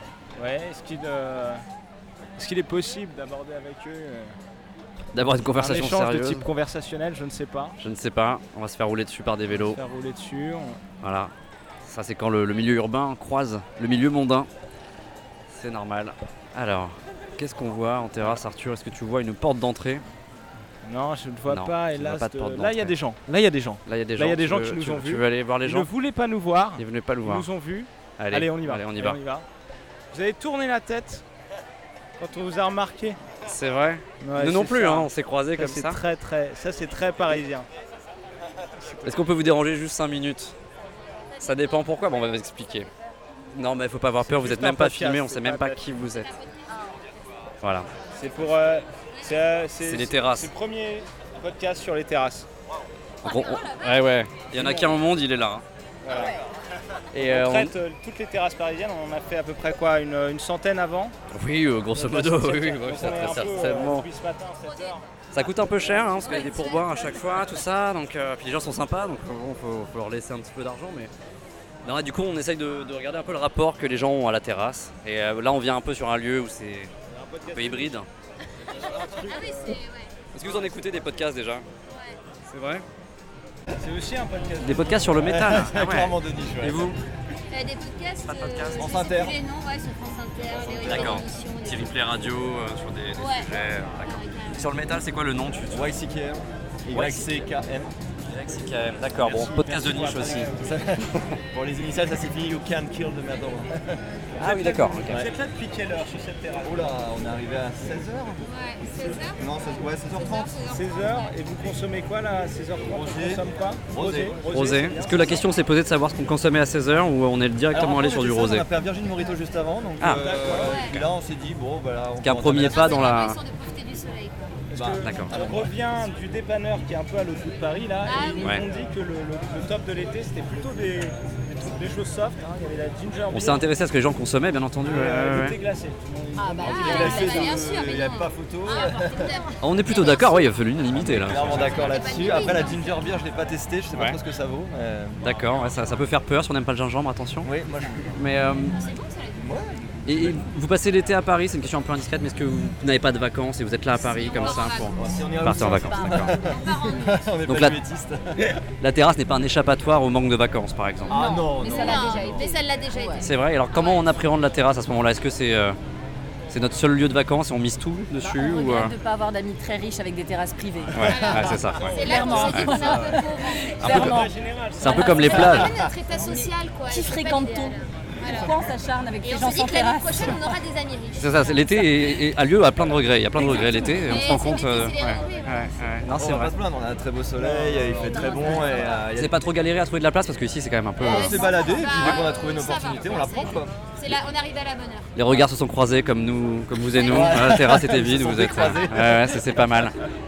Ouais, est-ce qu'il euh, est-ce qu'il est possible d'aborder avec eux euh, D'avoir une conversation un échange sérieuse. de type conversationnel, je ne sais pas. Je ne sais pas, on va se faire rouler dessus par des On va vélos. se Faire rouler dessus. on- Voilà. Ça c'est quand le, le milieu urbain croise le milieu mondain. C'est normal. Alors, qu'est-ce qu'on voit en terrasse Arthur Est-ce que tu vois une porte d'entrée Non, je ne vois Non, tu pas, ne vois hélas. pas de de- porte Là, il y a d'entrée. des gens. Là, il y a des gens. Là, il y a des Là, il y gens. a des Tu gens veux- qui nous tu- ont tu vus. veux aller voir les Ils gens ne voulaient pas nous voir. Ils venaient pas nous Ils voir. nous ont vus. Allez, on y va. allez, on y va. Vous avez tourné la tête quand on vous a remarqué. C'est vrai Ouais, Nous non c'est plus, ça. hein, on s'est croisés comme c'est ça. Très, très, ça, c'est très parisien. Est-ce qu'on peut vous déranger juste 5 minutes Ça dépend pourquoi, bon, on va vous expliquer. Non, mais faut pas avoir peur, vous juste êtes même un pas podcast, filmé, on c'est sait même pas pas qui vous êtes. Voilà. C'est pour. euh, c'est, euh, C'est les terrasses. C'est le premier podcast sur les terrasses. Donc, on- on- ouais, ouais. Il y en a qu'un au monde, il est là. hein. Voilà. Et on euh, on- traite euh, toutes les terrasses parisiennes. On en a fait à peu près quoi Une, euh, une centaine avant Oui, euh, grosso modo, oui, oui, oui, Donc, ça on est très un peu, euh, certainement. depuis ce matin, 7 heures. Ça coûte un peu cher, hein, parce qu'il y a des pourboires à chaque fois, tout ça. Donc, euh, puis les gens sont sympas, donc euh, bon, faut, faut leur laisser un petit peu d'argent, mais. Non, et du coup, on essaye de, de regarder un peu le rapport que les gens ont à la terrasse. Et euh, là, on vient un peu sur un lieu où c'est un peu hybride. Ah Est-ce que vous en écoutez des podcasts déjà C'est vrai C'est aussi un podcast. Des podcasts sur le métal. Ah Ouais, clairement de niche, ouais. Et vous Euh, des podcasts. de podcast. je France sais plus Inter. Les noms, ouais, sur France Inter, les D'accord. émissions, des- Petit replay radio euh, sur des, des Ouais. sujets. euh, d'accord. Sur le métal, c'est quoi le nom tu, tu... YCKM. YCKM. YCKM, d'accord. Bon, podcast de niche aussi. Pour les initiales, ça signifie You Can Kill the Murderer. Ah oui, d'accord, Vous ok. êtes là depuis quelle heure sur cette terrasse Oh là, on est arrivé à 16h Ouais, 16 heures. Non, 16, ouais, 16h30. 16h, et vous consommez quoi là à 16h30 On consomme pas Rosé. Rosé. Est-ce que la question s'est posée de savoir ce qu'on consommait à 16h ou on est directement Alors, allé après, sur du on était rosé On a fait un Virgin Morito juste avant, donc Ah. euh, et puis là on s'est dit, bon voilà. on Ce qui est un peut premier entamer pas dans la. Histoire de profiter du soleil. quoi. Bah, D'accord. On revient du dépanneur qui est un peu à l'autre bout de Paris là, Ah et ils oui. nous Ouais. ont dit que le, le- le top de l'été c'était plutôt des, des trucs- des choses soft. hein. Il y avait la ginger On beer, s'est intéressé à ce que les gens consommaient, bien entendu. et, euh, ouais, le ouais, thé ouais. glacé. Ah bah, Il oui, est glacé, bah, bien donc, sûr, mais euh, il n'y a non. pas photo. Ah, portable. Ah, on est plutôt d'accord, ouais, il a fallu l'unanimité là. Clairement d'accord là-dessus. Après la ginger beer, je l'ai pas testé, je sais pas trop ce que ça vaut. mais- D'accord, ouais, ça, ça peut faire peur si on n'aime pas le gingembre, attention. Oui, moi je. Mais. euh, C'est bon, ça, la vie. et, et vous passez l'été à Paris, c'est une question un peu indiscrète, mais est-ce que vous n'avez pas de vacances et vous êtes là à Paris comme ça pour partir en vacances d'accord. On est Donc pas la- juétistes. La terrasse n'est pas un échappatoire au manque de vacances, par exemple. Ah non, mais non. ça l'a déjà été. Mais ça l'a déjà été. C'est vrai, alors comment on appréhende la terrasse à ce moment-là Est-ce que c'est euh, c'est notre seul lieu de vacances et on mise tout dessus On ou, regrette euh, de ne pas avoir d'amis très riches avec des terrasses privées. Ouais, ouais, c'est ça, ouais. C'est là qu'on Clairement. s'est dit qu'on est un peu pauvres, Clairement. en fait. Un peu comme- c'est un peu comme les plages. C'est notre état social, quoi. Qui C'est pas fréquente-t-on l'idéal. Pourquoi on s'acharne avec Et ces on gens se dit sans que l'année terrasse prochaine, on aura des amis riches. C'est ça, c'est- l'été est- est- a lieu à plein de regrets. Il y a plein de regrets l'été et on Mais se rend c'est compte. difficile, euh, il y a ouais, des ouais, regrets, ouais. Non, Bon, c'est on va vrai. pas se plaindre, on a un très beau soleil, il fait très bon et euh, il y a C'est pas trop galéré à trouver de la place parce que ici c'est quand même un peu. euh, on s'est baladé et puis dès qu'on a trouvé une Ah, Ça va. opportunité, on la prend quoi. C'est là, on arrive à la bonne heure. Les regards se sont croisés comme nous, comme vous et nous. Ouais. Ah, La terrasse était Ils se vide, sont vous êtes. euh, décroisés. Ouais, ouais, c'est c'est pas mal.